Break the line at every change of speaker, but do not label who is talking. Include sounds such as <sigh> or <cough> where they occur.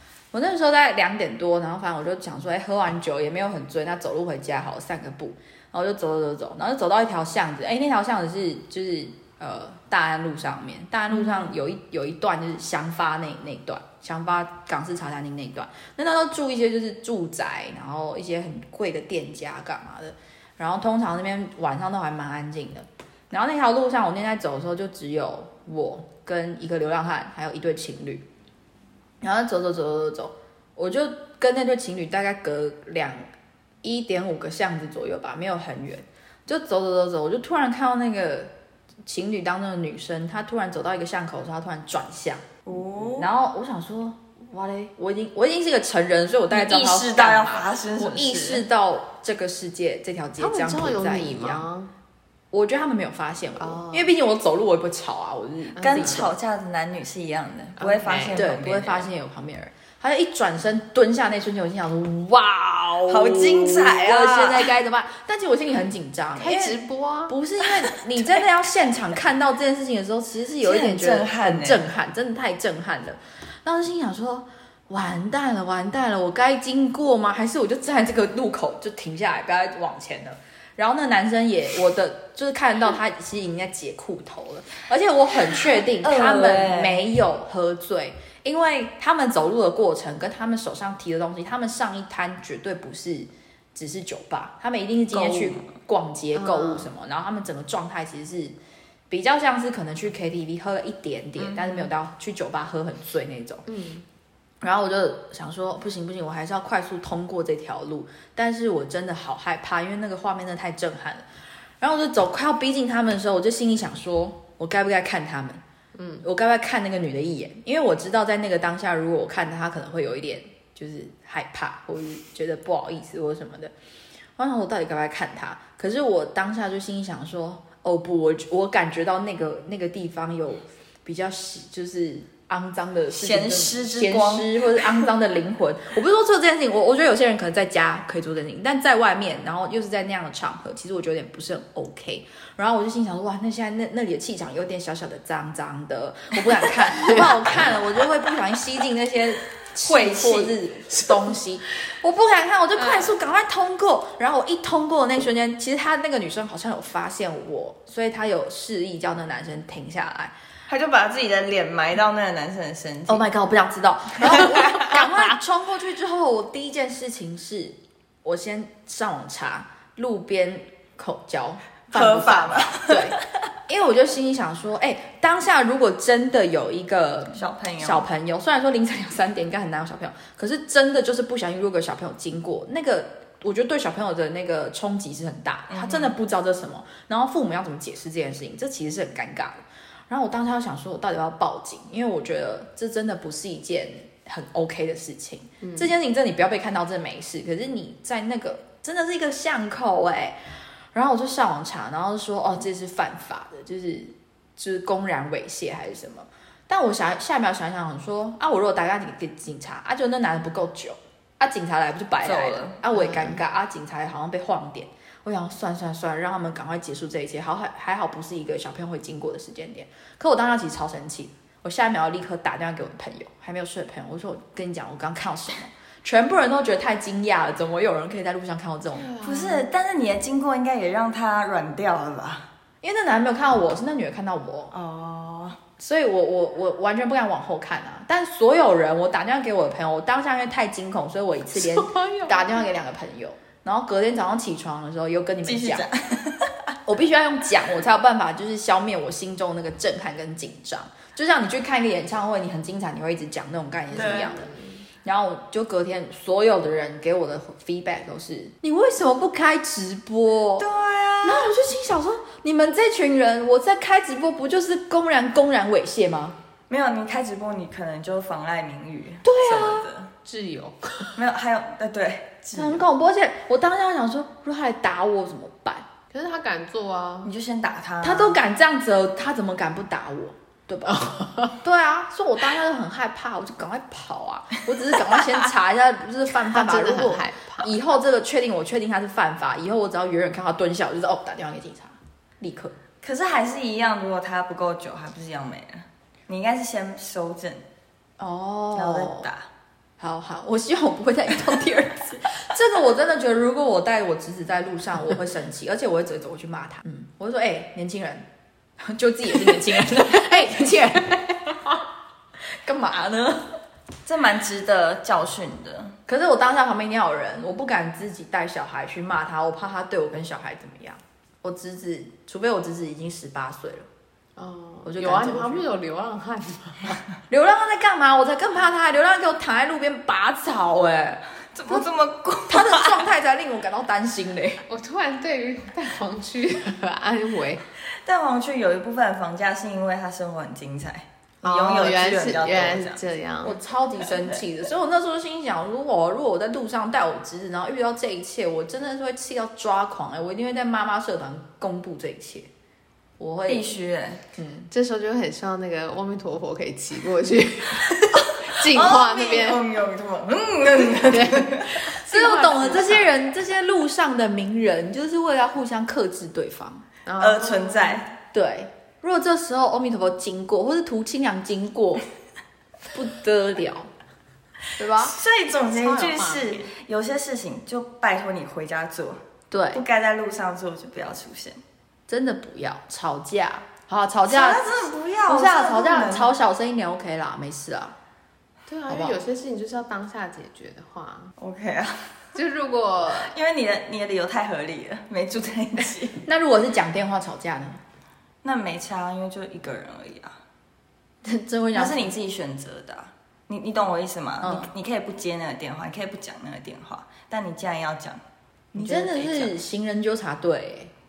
我那时候在两点多，然后反正我就想说，哎、喝完酒也没有很醉，那走路回家好了散个步。然后我就走走走走，然后就走到一条巷子，哎、那条巷子是就是呃大安路上面，大安路上有一有一段就是祥发那那一段，祥发港式茶餐厅那一段，那那都住一些就是住宅，然后一些很贵的店家干嘛的。然后通常那边晚上都还蛮安静的。然后那条路上，我那天在走的时候，就只有我跟一个流浪汉，还有一对情侣。然后走走走走走走，我就跟那对情侣大概隔两一点五个巷子左右吧，没有很远。就走走走走，我就突然看到那个情侣当中的女生，她突然走到一个巷口的时候，她突然转向，
哦，
然后我想说，哇嘞，我已经我已经是个成人，所以我大概知道
你意
她要
识
干
到要
嘛
发生什
我
么事
意识到这个世界这条街
他
这
们
样
知道
不
有
在
你啊
一样。
吗？
我觉得他们没有发现我，
哦
因为毕竟我走路我也不会吵啊，我是
跟
自己
吵架的男女是一样的，嗯不会发现
对
旁边的人
不会发，现有旁边人。他就一转身蹲下那瞬间，我心想说：“哇哦，
好精彩啊
我现在该怎么办？但其实我心里很紧张，因
开直
为
播啊！
不是因为你真的要现场看到这件事情的时候，其实是有一点
<laughs>
觉得
其实很震
很
撼欸
震撼，真的太震撼了。当时心想说：“完蛋了，完蛋了，我该经过吗？还是我就站在这个路口就停下来，不要再往前了？”然后那个男生也，我的就是看到他其实已经在解裤头了，而且我很确定
<laughs> 很饿
他
欸
们没有喝醉，因为他们走路的过程跟他们手上提的东西，他们上一摊绝对不是只是酒吧，他们一定是今天去
购
逛街
嗯
购物什么，然后他们整个状态其实是比较像是可能去 KTV 喝了一点点，但是没有到去酒吧喝很醉那种。
嗯，
然后我就想说，不行不行，我还是要快速通过这条路。但是我真的好害怕，因为那个画面真的太震撼了。然后我就走，快要逼近他们的时候，我就心里想说，我该不该看他们？嗯，我该不该看那个女的一眼？因为我知道在那个当下，如果我看她，她可能会有一点就是害怕，或者是觉得不好意思或者什么的。然后我到底该不该看她？可是我当下就心里想说，哦不，我我感觉到那个那个地方有比较洗就是肮脏的事情
咸湿之
咸
光
湿或者肮脏的灵魂。我不是说做这件事情，我我觉得有些人可能在家可以做这件事情，但在外面，然后又是在那样的场合，其实我觉得有点不是很 OK。然后我就心想说，哇，那现在那那里的气场有点小小的脏脏的，我不敢看，我怕我看了我就会不小心吸进那些。
晦气
或是东西，我不敢看，我就快速赶快通过。然后我一通过的那瞬间，其实她那个女生好像有发现我，所以她有示意叫那男生停下来。
他就把自己的脸埋到那个男生的身体。
Oh my god！我不想知道。然后我赶快冲过去之后，我第一件事情是，我先上网查路边口交犯不
<laughs> 合法
犯
吗？ <laughs>
对， <laughs> 因为我就心里想说，哎、当下如果真的有一个
小朋友，
小朋友，虽然说凌晨两三点应该很难有小朋友，可是真的就是不小心，如果有小朋友经过那个。我觉得对小朋友的那个
嗯
冲击是很大的，他真的不知道这是什么，然后父母要怎么解释这件事情，这其实是很尴尬的。然后我当时想说，我到底要不要报警？因为我觉得这真的不是一件很 OK 的事情。
嗯
这件事情真的你不要被看到，这没事。可是你在那个真的是一个巷口哎、然后我就上网查，然后就说哦，这是犯法的，就是就是公然猥亵还是什么。但我想下一秒想想说啊，我如果打电话给警察，啊，就那男的不够久，啊，警察来不就白来
走了嗯
啊，我也尴尬，啊，警察好像被晃点。我想算算算，让他们赶快结束这一切。好还还好不是一个小朋友会经过的时间点。可我当下其实超生气，我下一秒立刻打电话给我的朋友，还没有睡的朋友，我说我跟你讲，我刚看到什么，全部人都觉得太惊讶了，怎么有人可以在路上看到这种
不是，但是你的经过应该也让他软掉了吧？
因为那男的没有看到我，是那女的看到我，
哦，
所以我我我完全不敢往后看啊。但所有人，我打电话给我的朋友，我当下因为太惊恐，所以我一次
哎
<laughs> 连
啊
打电话给两个朋友，然后隔天早上起床的时候又跟你
继
们
续
讲
讲，，
<laughs> 我必须要用讲，我才有办法就是消灭我心中那个震撼跟紧张。就像你去看一个演唱会，你很精彩，你会一直讲那种概念是一样的。然后我就隔天所有的人给我的 feedback 都是，你为什么不开直播？
对啊，
然后我就心想说，你们这群人，我在开直播不就是公然公然猥亵吗？
没有你开直播，你可能就妨碍名誉，
对啊
啊，
自由，
没有，还有呃对，
很恐怖，而且我当下想说，如果他来打我怎么办？
可是他敢做啊， <laughs>
你就先打他，
他都敢这样子了，他怎么敢不打我？对吧？
<laughs>
对啊，所以我当下就很害怕，我就赶快跑啊！我只是赶快先查一下， <laughs> 就是犯不
他
犯法。
真
如
的
果
很害怕。
以后这个确定，我确定他是犯法，以后我只要远远看到他蹲下，我就知道哦，打电话给警察，立刻。
可是还是一样，如果他不够久，还不是一样没了。你应该是先收正，
哦
然后再打。
好好，我希望我不会再遇到第二次。 <laughs> 这个我真的觉得，如果我带我侄子在路上，我会生气，而且我会走一走，我去骂他。嗯，我会说，哎、年轻人， <laughs> 就自己也是年轻人， <laughs> 哎、年轻人，干嘛呢？
这蛮值得教训的。
可是我当下旁边一定要有人，我不敢自己带小孩去骂他，我怕他对我跟小孩怎么样。我侄子，除非我侄子已经十八岁了，
哦，
我就
有啊，
赶走
你旁
去
边有流浪汉吗？ <laughs>
流浪汉在干嘛？我才更怕他，流浪汉给我躺在路边拔草、哎，
怎么这么过？
他的状态才令我感到担心嘞。
我突然对于蛋黄区的 <laughs> 安危，
蛋黄区有一部分的房价是因为他生活很精彩，你
哦 <laughs>
拥有资
原来
源比
是
较多，
原来
这
是
样
这样
我，超级生气的，所以我那时候心想，如果如果我在路上带我侄子，然后遇到这一切，我真的是会气到抓狂哎、我一定会在妈妈社团公布这一切，我
必
会
须哎、
嗯，
这时候就很希望那个阿弥陀佛可以骑过去，
<laughs>
净化那
哦
边。
嗯有什么？嗯，嗯
所以我懂了这些人，这些路上的名人，就是为了要互相克制对方。
然后
呃
而呃存在。
对，如果这时候阿弥陀佛经过，或是涂清凉经过，不得了，对吧？
所以总结一句
超有画
是
面：
有些事情就拜托你回家做，
对，
不该在路上做就不要出现。
真的不要吵架，好啊吵架，
吵架真的不要，
不是啊，
真的
吵架
能
吵小声一点 OK 啦，没事啊。
对啊，
好
因
不好
为有些事情就是要当下解决的话，
OK 啊，
<laughs> 就如果
因为你的你的理由太合理了，没住在一起， <laughs>
那如果是讲电话吵架呢？ <laughs>
那没差，因为就一个人而已啊。
真会
那
讲
是你自己选择的啊、你你懂我意思吗？
嗯
你你可以不接那个电话，你可以不讲那个电话，但你既然要讲，
你
就
真的
得讲
是行人纠察队欸、